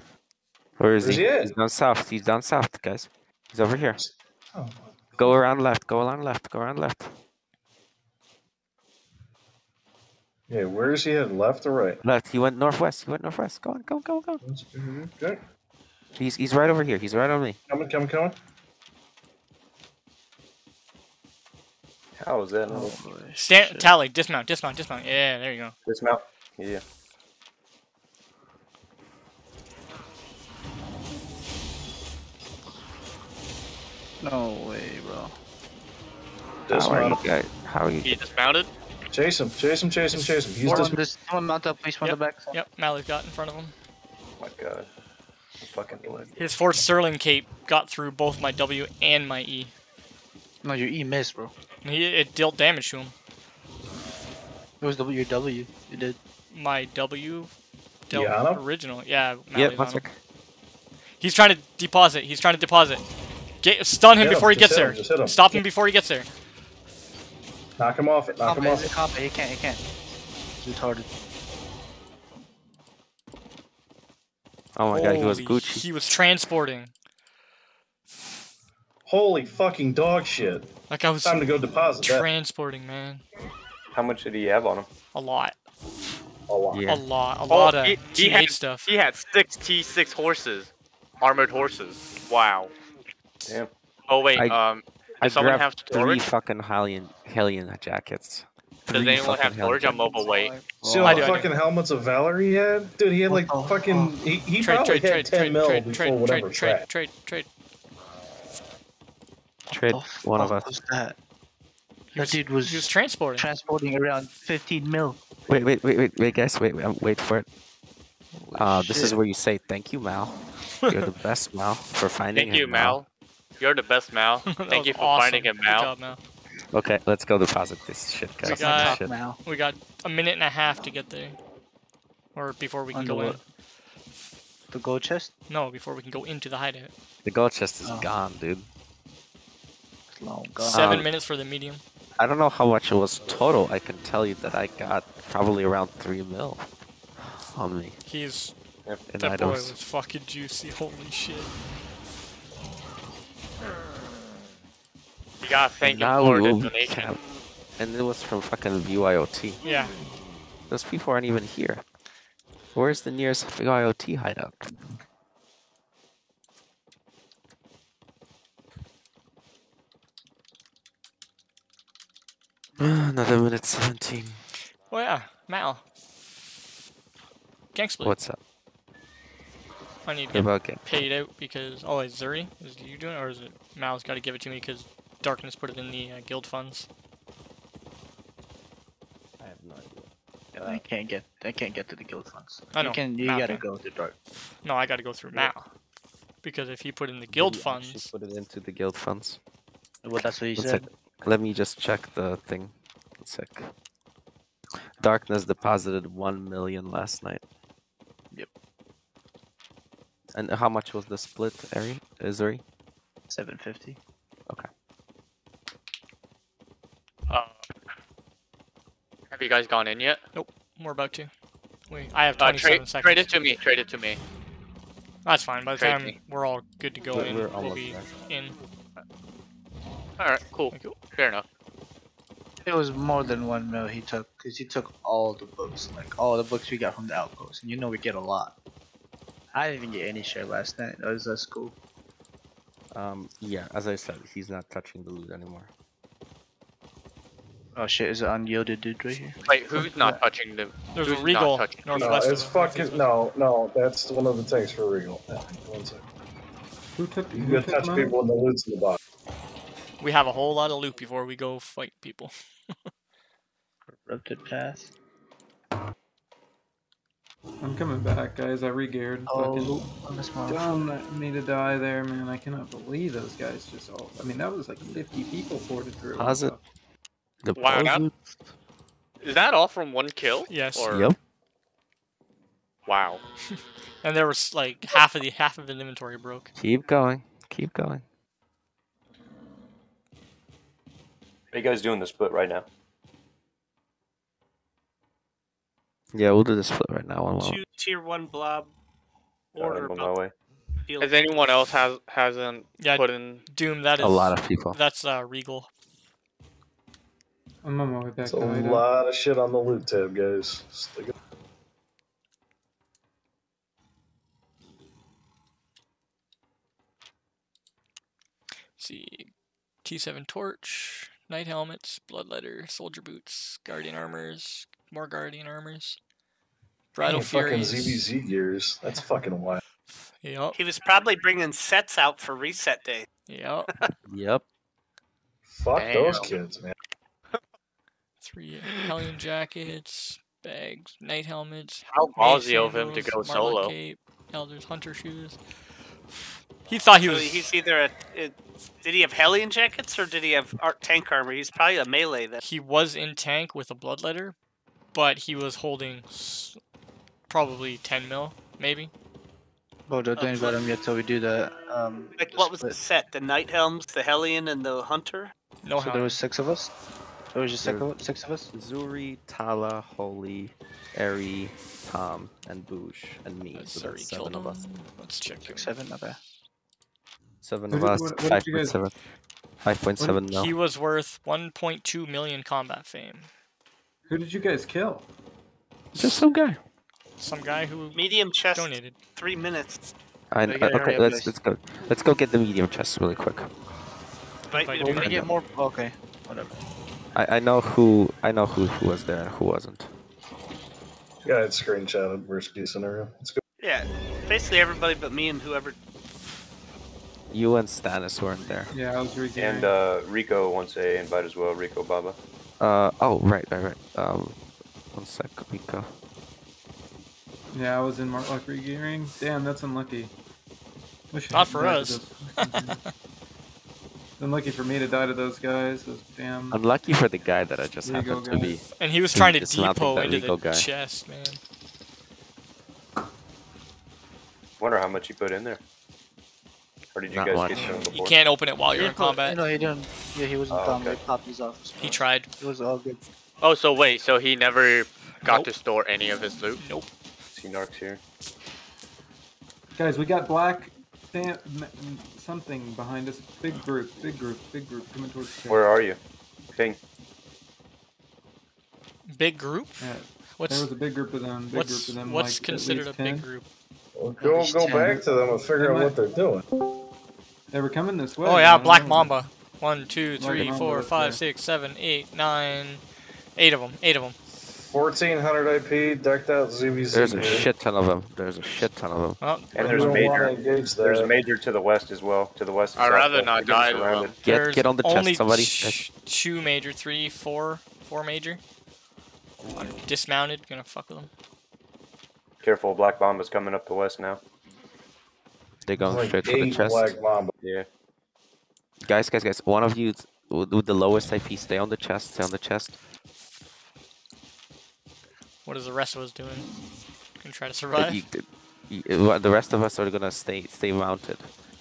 Where is Where's he? he? He's down south. He's down south, guys. He's over here. Oh, Go around left. Go around left. Go around left. yeah, where is he at? Left or right? Left. He went northwest. He went northwest. Go on. Go. Go. Go on. Okay. He's he's right over here. He's right on me. Coming, coming, coming. How is that? Oh, Oh. Stand, Shit. tally, dismount, dismount, dismount. Yeah, there you go. Dismount. Yeah. No way, bro. How are Dismount. you guys? How are you? He dismounted. Chase him, chase him, chase him, chase him. He's Someone dis- just someone mount up, please, from Yep. the back. Yep, Mally's got in front of him. Oh my god. I'm fucking dead. His Fort Sterling cape got through both my W and my E. No, your E missed, bro. He, it dealt damage to him. It was W, your W. It did. My W dealt You original. Yeah, Yeah, Mally's one on him. He's trying to deposit. He's trying to deposit. Get stun him Hit him, before he gets him, there. him. Stop him before he gets there. knock him off it. Knock him off it's it. a compa. He can't, he can't. He's retarded. Oh my god, he was Holy- Gucci. He was transporting. Holy fucking dog shit. Like I was Time to go deposit that. transporting, man. How much did he have on him? A lot. A lot. Yeah. A lot. A Oh, lot of he, he T8 had stuff. He had six T6 horses, armored horses. Wow. Damn. Oh wait, I- um, I someone grabbed have three fucking Hellion Hellion jackets. Does anyone have storage on mobile weight? See all do, the fucking helmets of Valor he had? Dude, he had like What the fucking. He, he Trade, probably trade, had trade, 10 trade, mil trade, before trade, whatever trade, trade, crap. trade, trade. Trade one of fuck us. was that? He That dude was He was transporting. transporting around 15 mil. Wait, wait, wait, wait, wait, guys, wait, wait, um, wait for it. Uh, this is where you say thank you, Mal. You're the best, Mal, for finding Thank you, him, Mal. You're the best, Mal. Thank you for awesome. finding him, Good Mal. job, Mal. Okay, let's go deposit this shit, guys. got- Shit. now. We got a minute and a half to get there. Or before we can Under go in. what? The gold chest? No, before we can go into the hideout. The gold chest is Oh. gone, dude. It's long gone. Seven Um, minutes for the medium. I don't know how much it was total. I can tell you that I got probably around three mil on me He's in that boy items. was fucking juicy. Holy shit. You gotta thank now for the donation. And it was from fucking BYOT. Yeah. Those people aren't even here. Where's the nearest BYOT hideout? Another minute 17. Oh yeah, Mal. Gang split. What's up? I need to get paid out because oh, is Zuri? Is you doing it or is it Mal's got to give it to me because Darkness put it in the uh, guild funds? I have no idea. I can't get. I can't get to the guild funds. I know, You can. You Mal gotta can. go to dark. No, I got to go through Mal because if he put in the guild Did he actually funds, Put it into the guild funds. Well, that's what he One said. sec. Let me just check the thing. One sec. Darkness deposited one million last night. Yep. And how much was the split, Ari? Zuri? 750. Uh, have you guys gone in yet? we're about to. Wait, I have Uh, 27 trade, seconds. trade it to me. Trade it to me. That's fine. By the Trade time me. we're all good to go We're- in, we're we'll be there. in. All right, cool. Thank you. Fair enough. It was more than one mil he took, cause he took all the books, like all the books we got from the outpost, and you know we get a lot. I didn't even get any share last night. That was that's cool. Um, yeah, as I said, he's not touching the loot anymore. Oh shit, is it unyielded dude right here? Wait, who's not touching the? There's who's a not Regal touching? No, northwest it's fucking. No, no, that's one of the tanks for Regal. One sec. Who took You who gotta touch people in the loot's in the box. We have a whole lot of loot before we go fight people. Corrupted path. I'm coming back, guys. I regeared. Oh, fucking Oh, on this one. dumb me to die there, man. I cannot believe those guys just all. I mean, that was like 50 people ported through. Pause it. The Wow, pose that- Is that all from one kill? Yes. Or, Yep. Wow. And there was like half of the half of the inventory broke. Keep going. Keep going. Are you guys doing the split right now? Yeah, we'll do the split right now. One. Two tier one blob order on my way. Has anyone else has hasn't Yeah, put in? Doom. That is A lot of people. That's uh, Regal. I'm on my way back It's a to Ida. lot of shit on the loot tab, guys. Stick it- see, T7 torch, knight helmets, bloodletter, soldier boots, guardian armors, more guardian armors, bridal Dang, fucking. ZVZ gears. That's fucking wild. Yep. He was probably bringing sets out for reset day. Yep. Yep. Fuck those kids, man. Three Hellion jackets, bags, knight helmets. How mace ballsy of him to go Marlin solo. Cape, Elder's hunter shoes. He thought he So was. he's either a, it, did he have Hellion jackets or did he have art tank armor? He's probably a melee then. He was in tank with a bloodletter, but he was holding s- probably 10 mil, maybe. Bro, don't think about him yet till we do the um. Like the what was the set? The knight helms, the Hellion, and the hunter. No So there was six of us. There was just six of, six of us. Zuri, Tala, Holy, Eri, Tom, and Boosh, and me. Let's So that's seven of us. Let's check. Six, seven, not bad. Seven What of us. what- what did Five you point guys- seven. Five point seven mil. He was worth 1.2 million combat fame. Who did you guys kill? Just some guy. Some guy who Medium chest, donated. three minutes. I, We gotta okay, let's guys. let's go. Let's go get the medium chest really quick. Right? But we you We're gonna get more. Okay, whatever. I, I know who I know who, who was there and who wasn't. Yeah, it's screenshotted. Worst case scenario. Let's go. Yeah, basically everybody but me and whoever. You and Stannis weren't there. Yeah, I was regearing. And uh, Rico wants a invite as well. Rico Baba. Uh oh right right right. Um, one sec, Mika. yeah, I was in Martlock regearing. Damn, that's unlucky. Wish Not for died to us. those- unlucky for me to die to those guys. Those damn. Unlucky for the guy that I just There you go, happened to be. And he was trying to depot into the guy. chest, man. Wonder how much he put in there. Or did you Not guys much. get shown You can't open it while you're in combat. No, he didn't. Yeah, he wasn't Oh, done. okay. We popped these off. He tried. It was all good. Oh, so wait, so he never got Nope. to store any of his loot? Nope. See Narcs here. Guys, we got black stand, m- m- something behind us. Big group, big group, big group coming towards the Where are you? Ping. Big group? Yeah, What's there was a big group of them. Big what's group of them. what's like, considered a least big group? Well, go go 10. back to them and figure They out might- what they're doing. They were coming this way. Oh yeah, Black. Mamba. One, two, Black three, Mamba four, was five, there. six, seven, eight, nine, eight of them. Eight of them. 1400 IP, decked out ZVZ. There's a gear. shit ton of them. There's a shit ton of them. Well, And there's a major. There's a major to the west as well. To the west. I'd rather southwest. not die to them. Get get on the only chest, somebody. sh- two major, three, four, four major. I'm dismounted, gonna fuck with them. Careful, Black Mamba's coming up the west now. They're going Like straight for the eight chest. Black Mamba. Yeah. Guys, guys, guys. One of you with with the lowest IP, stay on the chest. Stay on the chest. What is the rest of us doing? Gonna try to survive. you- you- the rest of us are gonna stay stay mounted.